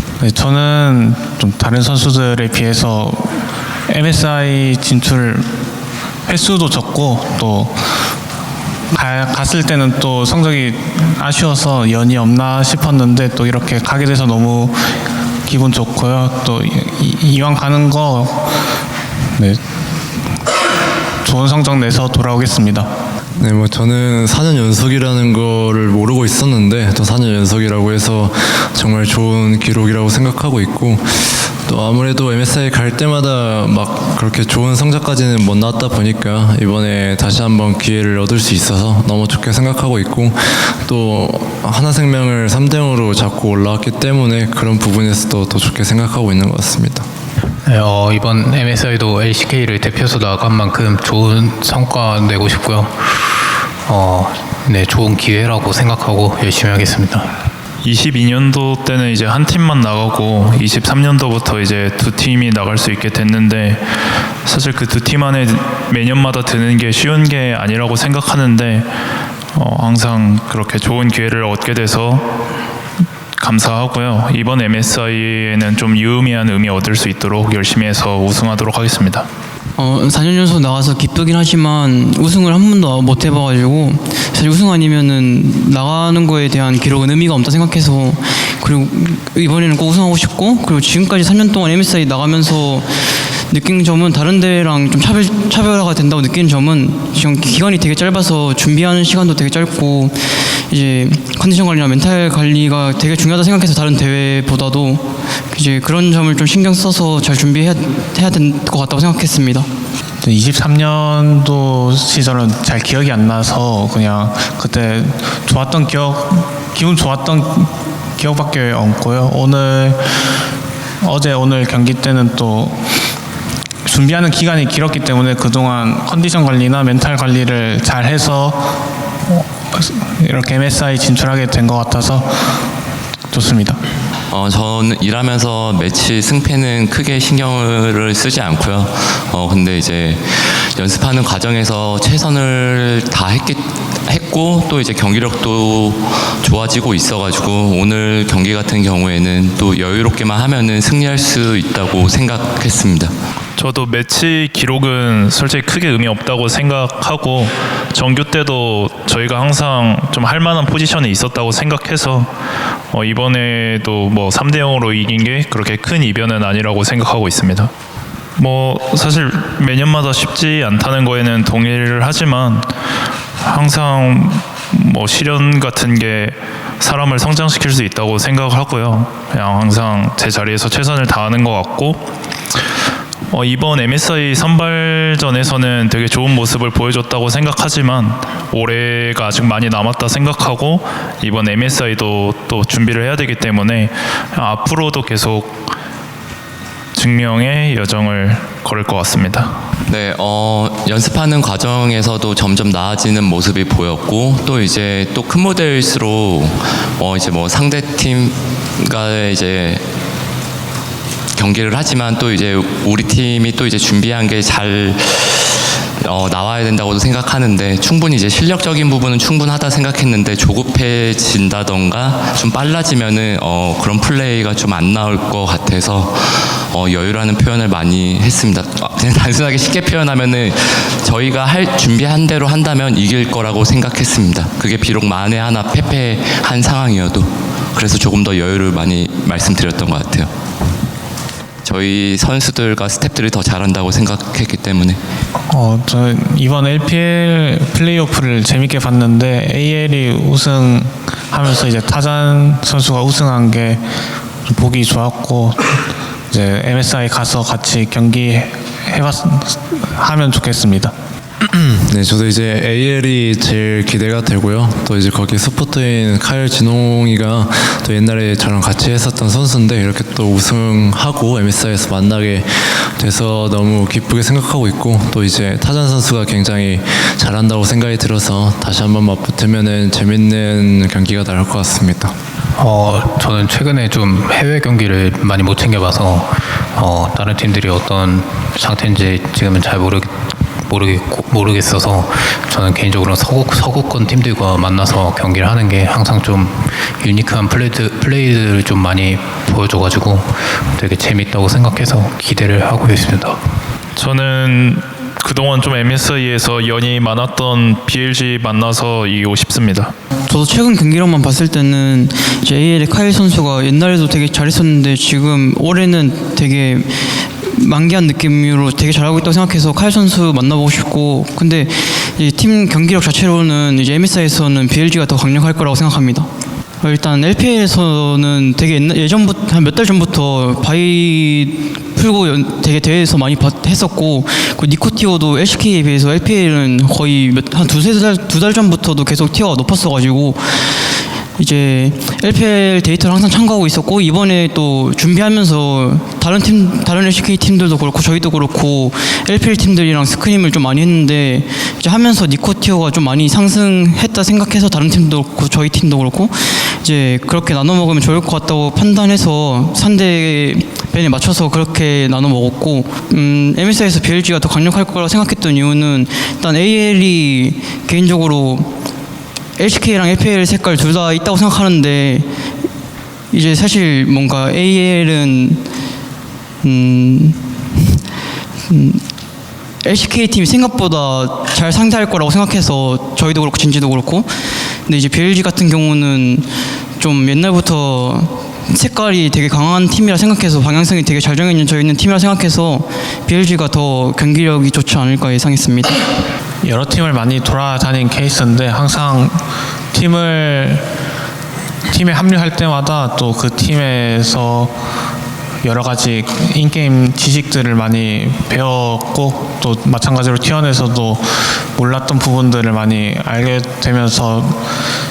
네, 저는 좀 다른 선수들에 비해서 MSI 진출 횟수도 적고 또 가- 갔을 때는 또 성적이 아쉬워서 연이 없나 싶었는데 또 이렇게 가게 돼서 너무 기분 좋고요. 또 이- 이왕 가는 거 네, 좋은 성적 내서 돌아오겠습니다. 네, 뭐 저는 4년 연속이라는 거를 모르고 있었는데 또 4년 연속이라고 해서 정말 좋은 기록이라고 생각하고 있고 또 아무래도 MSI 갈 때마다 막 그렇게 좋은 성적까지는 못 나왔다 보니까 이번에 다시 한번 기회를 얻을 수 있어서 너무 좋게 생각하고 있고 또 하나생명을 3대 0으로 잡고 올라왔기 때문에 그런 부분에서도 더 좋게 생각하고 있는 것 같습니다. 네, 어, 이번 MSI도 LCK를 대표해서 나간 만큼 좋은 성과 내고 싶고요. 어, 네, 좋은 기회라고 생각하고 열심히 하겠습니다. 22년도 때는 이제 한 팀만 나가고 23년도부터 이제 두 팀이 나갈 수 있게 됐는데 사실 그 두 팀 안에 매년마다 드는 게 쉬운 게 아니라고 생각하는데 어, 항상 그렇게 좋은 기회를 얻게 돼서 감사하고요. 이번 MSI에는 좀 유의미한 의미 얻을 수 있도록 열심히 해서 우승하도록 하겠습니다. 어, 4년 연속 나가서 기쁘긴 하지만 우승을 한 번도 못 해봐가지고 사실 우승 아니면은 나가는 거에 대한 기록은 의미가 없다 생각해서 그리고 이번에는 꼭 우승하고 싶고 그리고 지금까지 3년 동안 MSI 나가면서 느낀 점은 다른 데랑 좀 차별, 차별화가 된다고 느낀 점은 지금 기간이 되게 짧아서 준비하는 시간도 되게 짧고 이제 컨디션 관리나 멘탈 관리가 되게 중요하다 생각해서 다른 대회보다도 이제 그런 점을 좀 신경 써서 잘 준비해야 해야 될 것 같다고 생각했습니다. 23년도 시절은 잘 기억이 안 나서 그냥 그때 좋았던 기억, 기분 좋았던 기억밖에 없고요. 오늘 어제 오늘 경기 때는 또 준비하는 기간이 길었기 때문에 그동안 컨디션 관리나 멘탈 관리를 잘 해서 이렇게 MSI 진출하게 된 것 같아서 좋습니다. 어, 저는 일하면서 매치 승패는 크게 신경을 쓰지 않고요. 어, 근데 이제 연습하는 과정에서 최선을 다 했기, 했고 또 이제 경기력도 좋아지고 있어가지고 오늘 경기 같은 경우에는 또 여유롭게만 하면은 승리할 수 있다고 생각했습니다. 저도 매치 기록은 솔직히 크게 의미 없다고 생각하고 정규 때도 저희가 항상 좀 할 만한 포지션에 있었다고 생각해서 어, 이번에도 뭐 3대 0으로 이긴 게 그렇게 큰 이변은 아니라고 생각하고 있습니다. 뭐 사실 매년마다 쉽지 않다는 거에는 동의를 하지만 항상 뭐 시련 같은 게 사람을 성장시킬 수 있다고 생각하고요. 그냥 항상 제 자리에서 최선을 다하는 것 같고 어, 이번 MSI 선발전에서는 되게 좋은 모습을 보여줬다고 생각하지만 올해가 아직 많이 남았다 생각하고 이번 MSI도 또 준비를 해야 되기 때문에 앞으로도 계속 증명의 여정을 걸을 것 같습니다. 네, 어, 연습하는 과정에서도 점점 나아지는 모습이 보였고 또 이제 또 큰 무대일수록 어, 이제 뭐 상대 팀과 이제 경기를 하지만 또 이제 우리 팀이 또 이제 준비한 게잘 어, 나와야 된다고도 생각하는데 충분히 이제 실력적인 부분은 충분하다 생각했는데 조급해진다던가 좀 빨라지면은 어, 그런 플레이가 좀 안 나올 것 같아서 어, 여유라는 표현을 많이 했습니다. 아, 그냥 단순하게 쉽게 표현하면은 저희가 할 준비한 대로 한다면 이길 거라고 생각했습니다. 그게 비록 만에 하나 패패한 상황이어도 그래서 조금 더 여유를 많이 말씀드렸던 것 같아요. 저희 선수들과 스태프들이 더 잘한다고 생각했기 때문에 어, 저 이번 LPL 플레이오프를 재밌게 봤는데 AL이 우승하면서 이제 타잔 선수가 우승한 게좀 보기 좋았고 이제 MSI 가서 같이 경기 해봤 하면 좋겠습니다. 네, 저도 이제 AL이 제일 기대가 되고요. 또 이제 거기 서포터인 카일 진홍이가 또 옛날에 저랑 같이 했었던 선수인데 이렇게 또 우승하고 MSI에서 만나게 돼서 너무 기쁘게 생각하고 있고 또 이제 타잔 선수가 굉장히 잘한다고 생각이 들어서 다시 한번 맞붙으면은 재밌는 경기가 나올 것 같습니다. 어, 저는 최근에 좀 해외 경기를 많이 못 챙겨봐서 어, 다른 팀들이 어떤 상태인지 지금은 잘 모르 모르겠고 모르겠어서 저는 개인적으로 서구 서구권 팀들과 만나서 경기를 하는 게 항상 좀 유니크한 플레이드 플레이들을 좀 많이 보여줘가지고 되게 재밌다고 생각해서 기대를 하고 있습니다. 저는 그동안 좀 MSI에서 연이 많았던 BLG 만나서 이기고 싶습니다. 저도 최근 경기력만 봤을 때는 이제 AL의 카일 선수가 옛날에도 되게 잘했었는데 지금 올해는 되게 만개한 느낌으로 되게 잘하고 있다고 생각해서 카일 선수 만나보고 싶고 근데 이팀 경기력 자체로는 이제 MSI에서는 BLG가 더 강력할 거라고 생각합니다. 일단 LPL에서는 되게 예전부터 한 몇 달 전부터 바이 풀고 연- 되게 대회에서 많이 봤- 했었고 그 니코티오도 LCK에 비해서 LPL은 거의 한 두세 달 두 달 전부터도 계속 티어가 높았어가지고 이제 LPL 데이터를 항상 참고하고 있었고 이번에 또 준비하면서 다른 팀 다른 LCK 팀들도 그렇고 저희도 그렇고 LPL 팀들이랑 스크림을 좀 많이 했는데 이제 하면서 니코티오가 좀 많이 상승했다 생각해서 다른 팀도 그렇고 저희 팀도 그렇고 이제 그렇게 나눠 먹으면 좋을 것 같다고 판단해서 상대 벤에 맞춰서 그렇게 나눠 먹었고 음, MSI에서 BLG가 더 강력할 거라고 생각했던 이유는 일단 AL이 개인적으로 LCK랑 LPL 색깔 둘 다 있다고 생각하는데 이제 사실 뭔가 AL은 음, 음, LCK 팀이 생각보다 잘 상대할 거라고 생각해서 저희도 그렇고 진지도 그렇고 근데 이제 BLG 같은 경우는 좀 옛날부터 색깔이 되게 강한 팀이라 생각해서 방향성이 되게 잘 정해진 저희는 팀이라 생각해서 BLG가 더 경기력이 좋지 않을까 예상했습니다. 여러 팀을 많이 돌아다닌 케이스인데 항상 팀을 팀에 합류할 때마다 또 그 팀에서 여러 가지 인게임 지식들을 많이 배웠고 또 마찬가지로 T1에서도 몰랐던 부분들을 많이 알게 되면서